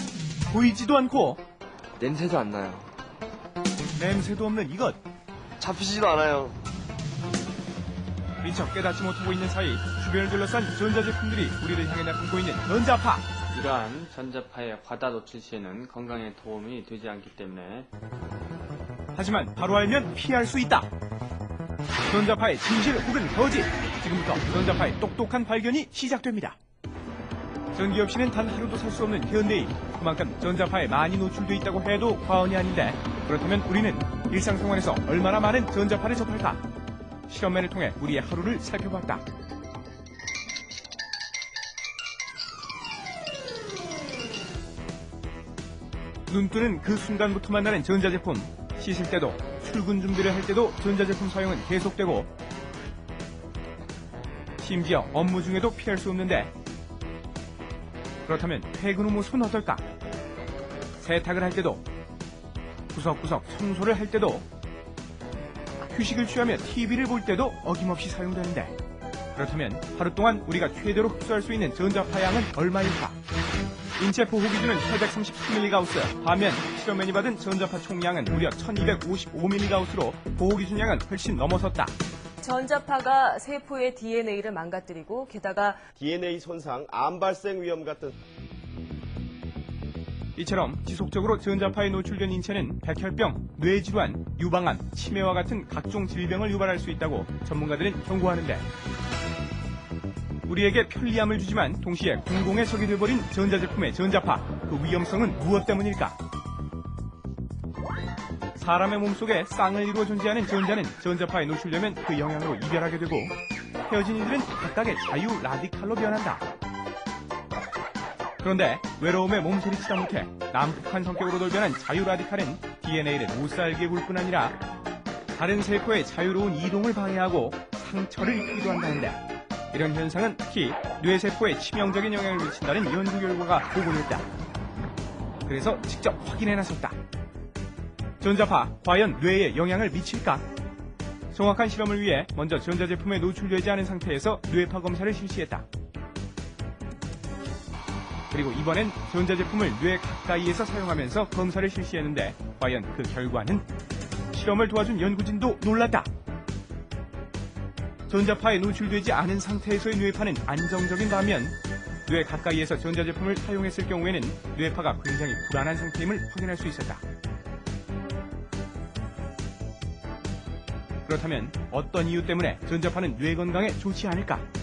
보이지도 않고 냄새도 안 나요. 냄새도 없는 이것. 잡히지도 않아요. 미처 깨닫지 못하고 있는 사이 주변을 둘러싼 전자제품들이 우리를 향해 내뿜고 있는 전자파. 이러한 전자파의 과다 노출 시에는 건강에 도움이 되지 않기 때문에 하지만 바로 알면 피할 수 있다. 전자파의 진실 혹은 거짓. 지금부터 전자파의 똑똑한 발견이 시작됩니다. 전기 없이는 단 하루도 살 수 없는 현대인. 그만큼 전자파에 많이 노출돼 있다고 해도 과언이 아닌데 그렇다면 우리는 일상생활에서 얼마나 많은 전자파를 접할까? 실험맨을 통해 우리의 하루를 살펴봤다. 눈 뜨는 그 순간부터 만나는 전자제품. 씻을 때도, 출근 준비를 할 때도 전자제품 사용은 계속되고, 심지어 업무 중에도 피할 수 없는데, 그렇다면 퇴근 후 모습은 어떨까? 세탁을 할 때도, 구석구석 청소를 할 때도, 휴식을 취하며 TV를 볼 때도 어김없이 사용되는데, 그렇다면 하루 동안 우리가 최대로 흡수할 수 있는 전자파 양은 얼마일까? 인체 보호 기준은 833mgauss. 반면 실험맨이 받은 전자파 총량은 무려 1255mgauss로 보호 기준량은 훨씬 넘어섰다. 전자파가 세포의 DNA를 망가뜨리고 게다가 DNA 손상, 암 발생 위험 같은 이처럼 지속적으로 전자파에 노출된 인체는 백혈병, 뇌질환, 유방암, 치매와 같은 각종 질병을 유발할 수 있다고 전문가들은 경고하는데 우리에게 편리함을 주지만 동시에 공공의 적이 되어버린 전자제품의 전자파 그 위험성은 무엇 때문일까? 사람의 몸속에 쌍을 이루어 존재하는 전자는 전자파에 노출되면 그 영향으로 이별하게 되고 헤어진 이들은 각각의 자유 라디칼로 변한다. 그런데 외로움에 몸서리치다 못해 남북한 성격으로 돌변한 자유 라디칼은 DNA를 못 살게 굴 뿐 아니라 다른 세포의 자유로운 이동을 방해하고 상처를 입히기도 한다는데 이런 현상은 특히 뇌세포에 치명적인 영향을 미친다는 연구 결과가 보고됐다. 그래서 직접 확인해 나섰다. 전자파 과연 뇌에 영향을 미칠까? 정확한 실험을 위해 먼저 전자제품에 노출되지 않은 상태에서 뇌파 검사를 실시했다. 그리고 이번엔 전자제품을 뇌 가까이에서 사용하면서 검사를 실시했는데 과연 그 결과는 실험을 도와준 연구진도 놀랐다. 전자파에 노출되지 않은 상태에서의 뇌파는 안정적인 반면 뇌 가까이에서 전자제품을 사용했을 경우에는 뇌파가 굉장히 불안한 상태임을 확인할 수 있었다. 그렇다면 어떤 이유 때문에 전자파는 뇌 건강에 좋지 않을까?